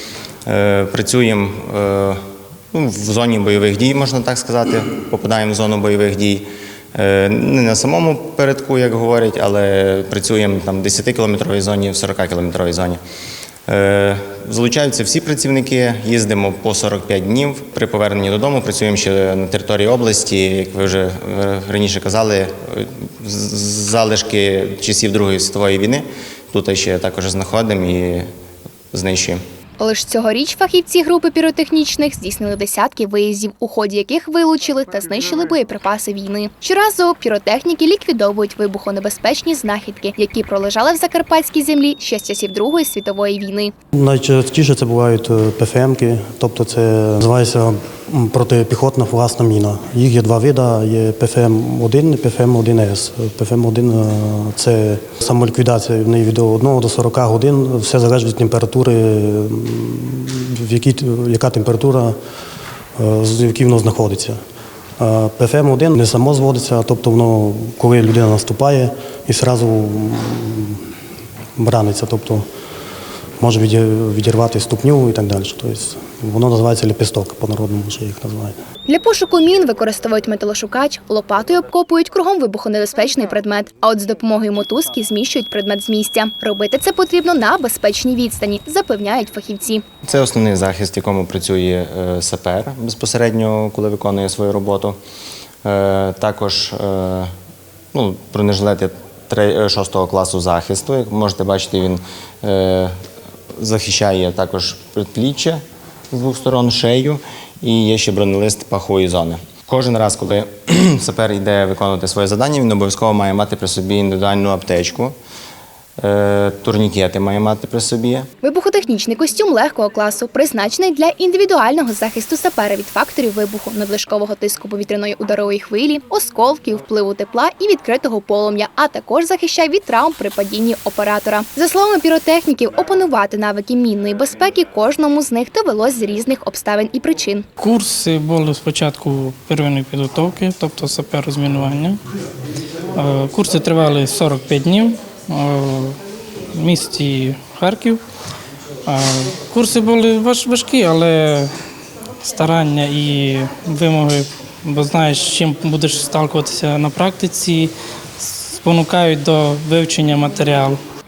Е, Працюємо е, ну, в зоні бойових дій, можна так сказати. Попадаємо в зону бойових дій. Е, Не на самому передку, як говорять, але працюємо там в 10-кілометровій зоні, в 40-кілометровій зоні. Е, Залучаються всі працівники, їздимо по 45 днів. При поверненні додому працюємо ще на території області, як ви вже е, раніше казали, залишки часів Другої світової війни. Тут ще також знаходимо і знищуємо. Лише цьогоріч фахівці групи піротехнічних здійснили десятки виїздів, у ході яких вилучили та знищили боєприпаси війни. Щоразу піротехніки ліквідовують вибухонебезпечні знахідки, які пролежали в закарпатській землі ще з часів Другої світової війни. Найчастіше це бувають е, ПФМки, тобто це називається протипіхотна фугасна міна. Їх є два види: є ПФМ-1 і ПФМ-1С. ПФМ-1 е, це самоліквідація в неї від 1 до 40 годин. Все залежить від температури, в якій, яка температура, е, з якій воно знаходиться. ПФМ-1 не само зводиться, тобто воно, коли людина наступає і одразу браниться. Тобто може відір- відірвати ступню і так далі. Тобто воно називається ліпісток по-народному, що їх називають. Для пошуку мін використовують металошукач, лопатою обкопують кругом вибухонебезпечний предмет. А от з допомогою мотузки зміщують предмет з місця. Робити це потрібно на безпечній відстані, запевняють фахівці. Це основний захист, в якому працює е, сапер безпосередньо, коли виконує свою роботу. Е, Також е, ну, бронежилети 6 класу захисту. Як можете бачити, він захищає також предпліччя з двох сторон шею і є ще бронелист пахової зони. Кожен раз, коли сапер йде виконувати своє завдання, він обов'язково має мати при собі індивідуальну аптечку, турнікети має мати при собі. Вибухотехнічний костюм легкого класу призначений для індивідуального захисту сапера від факторів вибуху, надлишкового тиску повітряної ударової хвилі, осколків, впливу тепла і відкритого полум'я, а також захищає від травм при падінні оператора. За словами піротехніків, опанувати навики мінної безпеки кожному з них довелось з різних обставин і причин. Курси були спочатку первинної підготовки, тобто сапер розмінування. Е, Курси тривали 45 днів е, в місті Харків. Е, Курси були важкі, але старання і вимоги, бо знаєш, з чим будеш сталкуватися на практиці, спонукають до вивчення матеріалу.